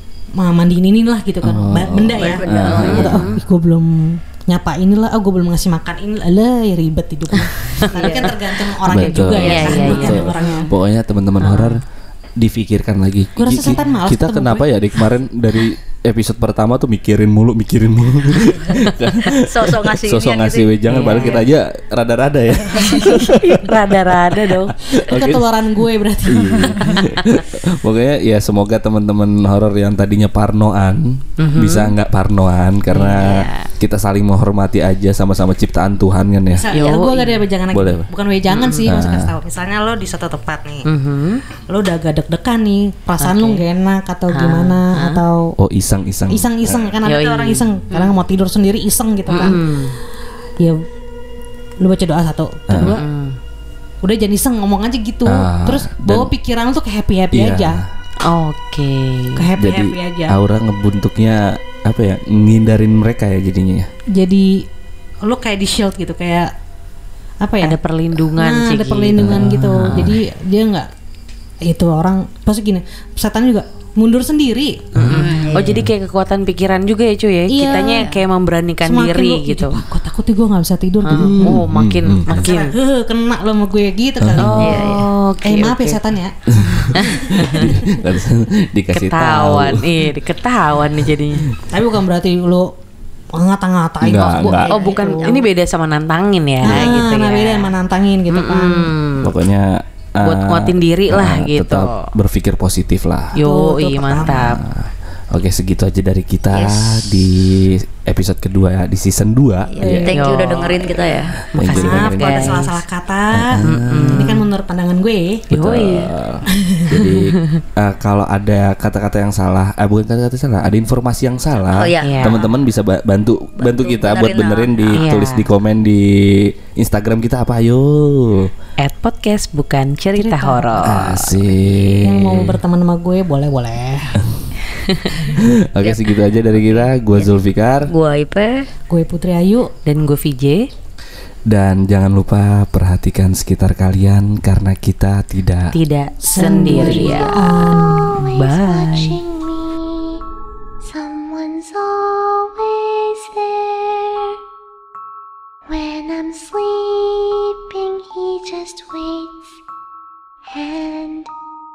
ma- mandiin ini lah gitu kan. Ba- benda ya. Atau, oh, gue belum nyapa inilah, oh gue belum ngasih makan ini, alah ya ribet hidupnya. Tapi kan tergantung orangnya Betul. juga ya, Iya, kan? iya, Tergantung Betul. orangnya. Pokoknya teman-teman horor difikirkan lagi. Rasa Ki- setan malas Kita kenapa ya di kemarin dari episode pertama tuh mikirin mulu, mikirin mulu. Sosok ngasih Sosok inian ngasih gitu. wejangan padahal kita aja rada-rada ya. Rada-rada dong. Itu ketularan gue berarti. Iya. Pokoknya ya semoga teman-teman horor yang tadinya parnoan bisa nggak parnoan karena kita saling menghormati aja sama-sama ciptaan Tuhan kan ya. Misal, ya, gue gak ada lagi. Boleh. Bukan wejangan sih, maksudnya kasih tahu. Misalnya lo di suatu tempat nih, lo udah agak deg-degan nih, perasaan lo gak enak atau gimana atau Oh iseng-iseng. iseng-iseng kan ada tuh orang iseng, kadang mau tidur sendiri iseng gitu kan. Ya, lo baca doa satu, kedua, udah jangan iseng ngomong aja gitu. Ah, Terus dan- bawa pikiran tuh ke happy happy Iya. aja, Oke. ke happy Jadi happy aja. aura ngebentuknya apa ya? Ngindarin mereka ya jadinya ya. Jadi lo kayak di shield gitu, kayak apa ya? Ada perlindungan nah, sih ada gitu. perlindungan gitu jadi dia nggak itu orang pasti gini setan juga mundur sendiri Oh jadi kayak kekuatan pikiran juga ya cuy ya. Iya. Kitanya kayak memberanikan Semakin diri lo, gitu. "Ih, kok takut gue nggak bisa tidur gitu Oh makin makin. Heh, kena lo sama gue gitu kan Oh, oke, eh maaf oke. ya setan ya Dikasih Ketahuan, tahu. iya ketahuan nih jadinya. tapi bukan berarti lo ngata-ngatain Nggak, maaf gue nggak. Oh bukan, ini beda sama nantangin ya nah, gitu nah ya. beda sama nantangin gitu kan Hmm. Pokoknya Buat eh, nguatin diri lah eh, gitu. Tetap berpikir positif lah. Yo, iya pertama. Oke segitu aja dari kita Yes. di episode kedua ya, di season 2 Ya, thank you Yo. udah dengerin kita ya. Makasih Thank you, Maaf kalau ada salah-salah kata. Ini kan menurut pandangan gue. Yoi. Jadi eh, kalau ada kata-kata yang salah, eh bukan kata-kata salah, ada informasi yang salah, Oh, iya. Iya. teman-teman bisa ba- bantu bantu kita buat benerin, benerin di Iya. tulis di komen di Instagram kita apa ayo. At podcast bukan cerita, horor. Asik. Yang mau berteman sama gue boleh-boleh. Oke, segitu aja dari kita. Gue. Zulfikar, gue Ipe, gue Putri Ayu, dan gue VJ. Dan jangan lupa perhatikan sekitar kalian karena kita tidak tidak sendirian. sendirian. Bye. When I'm sleeping, he just waits and